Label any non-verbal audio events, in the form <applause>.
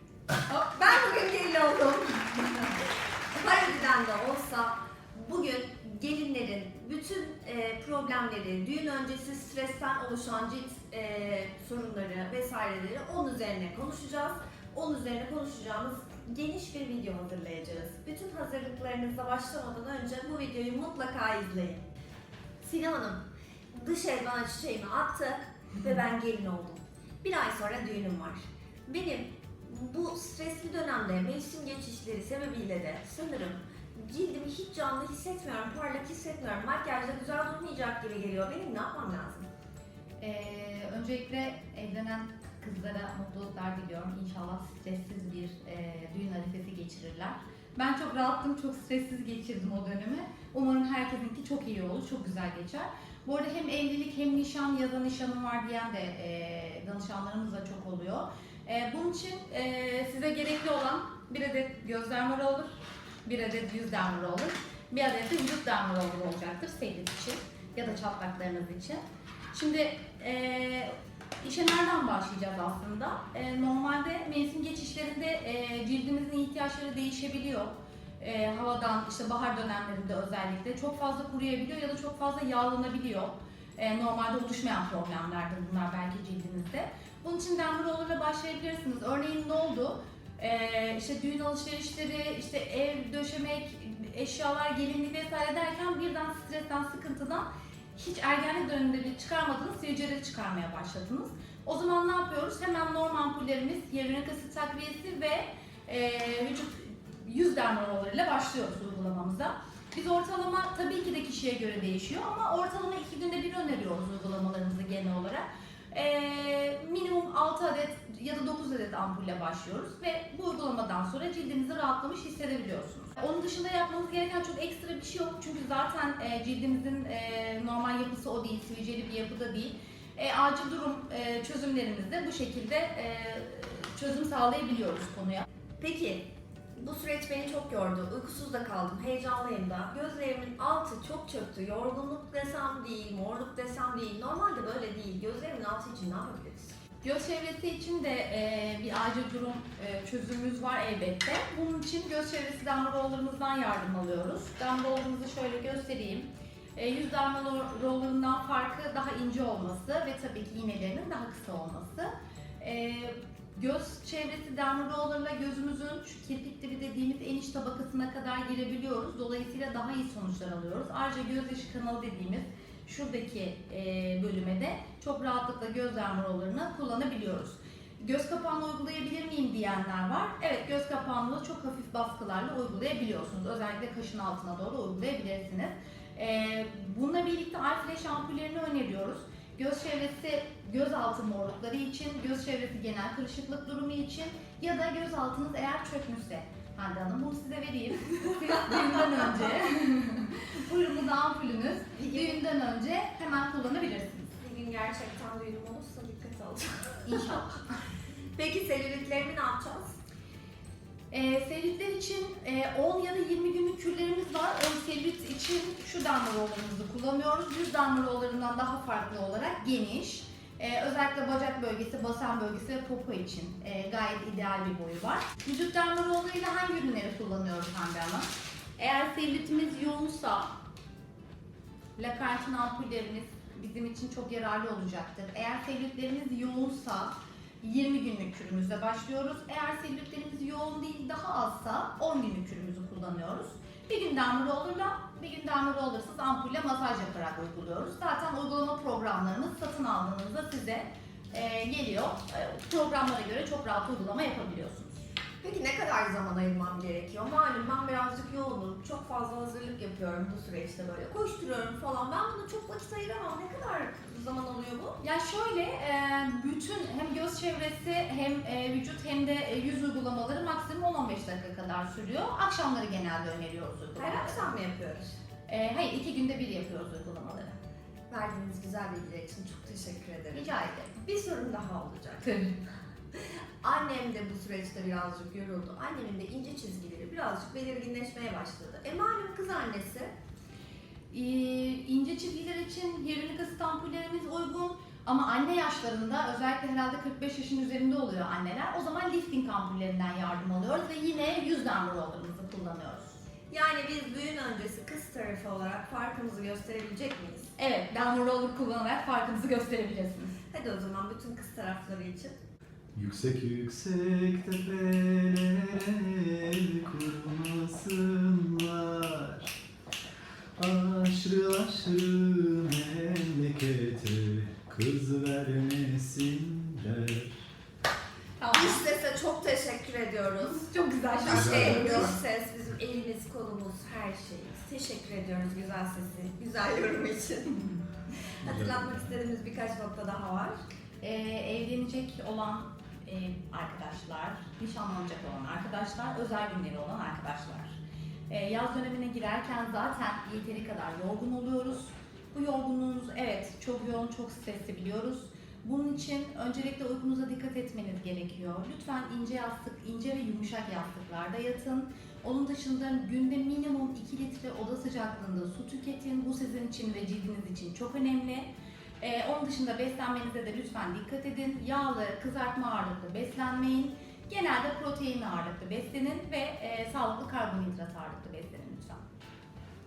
e, problemleri, düğün öncesi stresten oluşan cilt e, sorunları vesaireleri onun üzerine konuşacağız. Onun üzerine konuşacağımız geniş bir video hazırlayacağız. Bütün hazırlıklarınıza başlamadan önce bu videoyu mutlaka izleyin. Sinem Hanım, dış ev bana çiçeğimi attı ve ben gelin oldum. Bir ay sonra düğünüm var. Benim bu stresli dönemde mevsim geçişleri sebebiyle de sanırım cildimi hiç canlı hissetmiyorum, parlak hissetmiyorum. Makyajda güzel durmayacak gibi geliyor. Benim ne yapmam lazım? Ee, öncelikle evlenen kızlara mutluluklar diliyorum. İnşallah stressiz bir e, düğün arifesi geçirirler. Ben çok rahattım, çok stressiz geçirdim o dönemi. Umarım herkesinki çok iyi olur, çok güzel geçer. Bu arada hem evlilik hem nişan ya da nişanım var diyen de e, danışanlarımız da çok oluyor. E, bunun için e, size gerekli olan bir adet göz dermori olur, bir adet yüz dermori olur, bir adet de vücut dermori olur olacaktır sevdiğiniz için ya da çatlaklarınız için. Şimdi e, işe nereden başlayacağız aslında? E, normalde mevsim geçişlerinde e, cildimizin ihtiyaçları değişebiliyor. E, havadan işte bahar dönemlerinde özellikle çok fazla kuruyabiliyor ya da çok fazla yağlanabiliyor. E, normalde oluşmayan problemlerdir bunlar belki cildinizde. Bunun için Denver Roller'la başlayabilirsiniz. Örneğin ne oldu? E, işte düğün alışverişleri, işte ev döşemek, eşyalar, gelinlik vesaire derken birden stresten, sıkıntıdan hiç ergenlik döneminde bile çıkarmadınız, sivilceleri çıkarmaya başladınız. O zaman ne yapıyoruz? Hemen normal ampullerimiz, hyaluronik asit takviyesi ve e, vücut yüz dermarolarıyla başlıyoruz uygulamamıza. Biz ortalama tabii ki de kişiye göre değişiyor ama ortalama iki günde bir öneriyoruz uygulamalarımızı genel olarak. E, minimum 6 adet ya da 9 adet ampulle başlıyoruz ve bu uygulamadan sonra cildinizi rahatlamış hissedebiliyorsunuz. Onun dışında yapmanız gereken çok ekstra bir şey yok çünkü zaten e, cildimizin e, normal yapısı o değil, sivilceli bir yapıda değil. E, acil durum e, çözümlerimizde bu şekilde e, çözüm sağlayabiliyoruz konuya. Peki, bu süreç beni çok yordu. Uykusuz da kaldım, heyecanlıyım da. Gözlerimin altı çok çöktü. Yorgunluk desem değil, morluk desem değil. Normalde böyle değil. Gözlerimin altı için ne yapabiliriz? Göz çevresi için de e, bir acil durum e, çözümümüz var elbette. Bunun için göz çevresi damla rollerımızdan yardım alıyoruz. Damla rollerımızı şöyle göstereyim. E, yüz damla rollerından farkı daha ince olması ve tabii ki iğnelerinin daha kısa olması. E, göz çevresi damla rollerla gözümüzün şu kirpik dediğimiz en iç tabakasına kadar girebiliyoruz. Dolayısıyla daha iyi sonuçlar alıyoruz. Ayrıca gözyaşı kanalı dediğimiz şuradaki e, bölüme de çok rahatlıkla göz dermarolarını kullanabiliyoruz. Göz kapağını uygulayabilir miyim diyenler var. Evet göz kapağını çok hafif baskılarla uygulayabiliyorsunuz. Özellikle kaşın altına doğru uygulayabilirsiniz. E, bununla birlikte eye flash ampullerini öneriyoruz. Göz çevresi gözaltı morlukları için, göz çevresi genel kırışıklık durumu için ya da göz altınız eğer çökmüşse. Hande Hanım bunu size vereyim. Düğünden önce. <laughs> Buyurun bu da ampulünüz. Düğünden önce hemen kullanabilirsiniz. Bir gün gerçekten düğünüm olursa dikkat alacağım. İnşallah. Peki selülitlerimi ne yapacağız? E, selülitler için e, 10 ya da 20 günlük kürlerimiz var. O selülit için şu damla rollerimizi kullanıyoruz. Yüz damla rollarından daha farklı olarak geniş. E, özellikle bacak bölgesi, basen bölgesi ve popo için e, gayet ideal bir boyu var. Vücut damla rollarıyla hangi ürünleri kullanıyoruz Hande Hanım? Eğer selülitimiz yoğunsa Lakartin ampullerimiz bizim için çok yararlı olacaktır. Eğer selülitlerimiz yoğunsa 20 günlük kürümüzle başlıyoruz. Eğer selülitlerimiz yoğun değil daha azsa 10 günlük kürümüzü kullanıyoruz. Bir gün damla rollerla, bir gün damla rollersız ampulle masaj yaparak uyguluyoruz. Zaten uygulama programlarımız satın aldığınızda size e, geliyor. E, programlara göre çok rahat uygulama yapabiliyorsunuz. Peki ne kadar zaman ayırmam gerekiyor? Malum ben birazcık yoğunum. Çok fazla hazırlık yapıyorum bu süreçte böyle. Koşturuyorum falan. Ben buna çok vakit ayıramam. Ne kadar zaman alıyor bu? Ya şöyle, e, bütün hem göz çevresi hem e, vücut hem de e, yüz uygulamaları maksimum 10-15 dakika kadar sürüyor. Akşamları genelde öneriyoruz Her uygulamaları. akşam mı yapıyoruz? E, hayır, iki günde bir yapıyoruz uygulamaları. Verdiğiniz güzel bilgiler için çok teşekkür ederim. Rica ederim. Bir sorun daha olacak. Tabii. <laughs> Annem de bu süreçte birazcık yoruldu. Annemin de ince çizgileri birazcık belirginleşmeye başladı. E malum kız annesi. E, ince çizgiler için hyaluronik asit ampullerimiz uygun. Ama anne yaşlarında özellikle herhalde 45 yaşın üzerinde oluyor anneler. O zaman lifting ampullerinden yardım alıyoruz ve yine yüz damla rollerımızı kullanıyoruz. Yani biz düğün öncesi kız tarafı olarak farkımızı gösterebilecek miyiz? Evet, bu roller kullanarak farkınızı gösterebilirsiniz. Hadi o zaman bütün kız tarafları için. Yüksek yüksek tepelere çok teşekkür ediyoruz. Çok güzel şarkı söylüyor. dış ses bizim elimiz, kolumuz, her şeyimiz. Teşekkür ediyoruz güzel sesi, güzel yorum için. <laughs> Hatırlatmak istediğimiz birkaç nokta daha var. Ee, evlenecek olan e, arkadaşlar, nişanlanacak olan arkadaşlar, özel günleri olan arkadaşlar. Ee, yaz dönemine girerken zaten yeteri kadar yorgun oluyoruz. Bu yorgunluğunuz evet çok yoğun, çok stresli biliyoruz. Bunun için öncelikle uykunuza dikkat etmeniz gerekiyor. Lütfen ince yastık, ince ve yumuşak yastıklarda yatın. Onun dışında günde minimum 2 litre oda sıcaklığında su tüketin. Bu sizin için ve cildiniz için çok önemli. Ee, onun dışında beslenmenize de lütfen dikkat edin. Yağlı, kızartma ağırlıklı beslenmeyin. Genelde protein ağırlıklı beslenin ve e, sağlıklı karbonhidrat ağırlıklı beslenin lütfen.